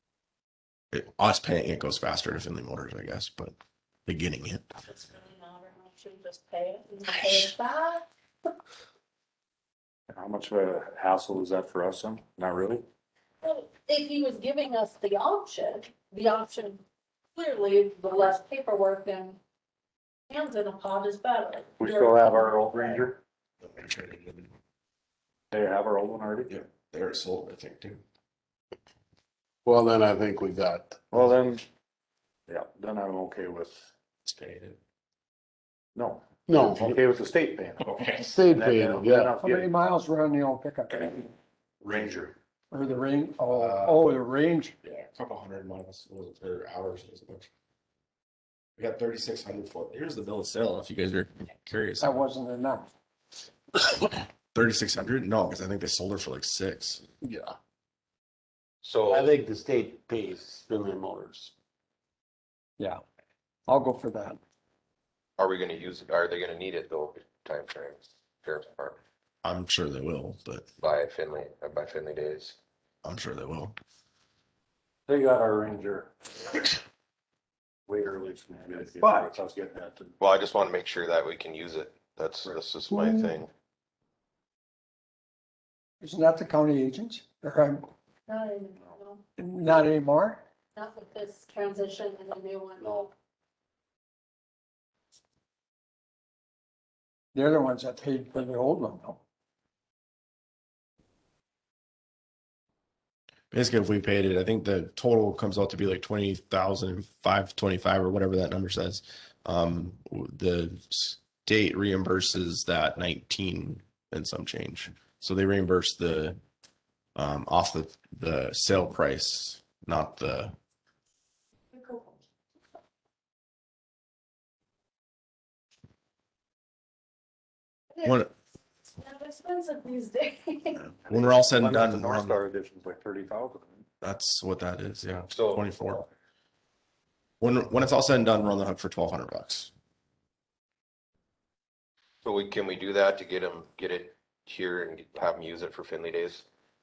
It, us paying it goes faster to Finley Motors, I guess, but beginning it. It's really not an option, just pay it and pay it back. How much of a hassle is that for us? Then? Not really. Well, If he was giving us the option, the option, clearly, the less paperwork and hands in a pot is better. We still have our old Ranger. They have our old one already. Yeah. They're sold, I think, too. Well, then I think we got, Well, then, yeah, then I'm okay with, no, no, I'm okay with the state paying. it. Okay. Oh. state That- paid, that'll- yeah. that'll How get many miles were on the old pickup Ranger, or the range? Uh, Oh, oh, the range. yeah, a couple hundred miles or hours. is much. We got thirty-six hundred for, here's the bill of sale if you guys are curious. That wasn't enough. Thirty-six hundred? No, because I think they sold her for like six. Yeah. I So think the state pays Finley Motors. Yeah. I'll go for that. are we gonna use, are they gonna need it though, timeframes, sheriff's department, I'm sure they will, but by Finley, uh, by Finley days? I'm sure they will. They got our Ranger. Way early. But- I was getting that. to- Well, I just wanna make sure that we can use it. That's, that's just my thing. Isn't that the county agents? Or um, Not even, no, not anymore? Not with this transition and the new one. No. They're the ones that paid for the old one though. Basically, if we paid it, I think the total comes out to be like twenty thousand five twenty-five or whatever that number says. Um, w- the state reimburses that nineteen and some change. So they reimburse the um off the the sale price, not the when Not expensive these days. when we're all said Why and not The done. North um, Star edition's like thirty thousand. That's what that is. Yeah, So- twenty-four. When when it's all said and done, we're on the hook for twelve hundred bucks. So we, can we do that to get them, get it here and have them use it for Finley days?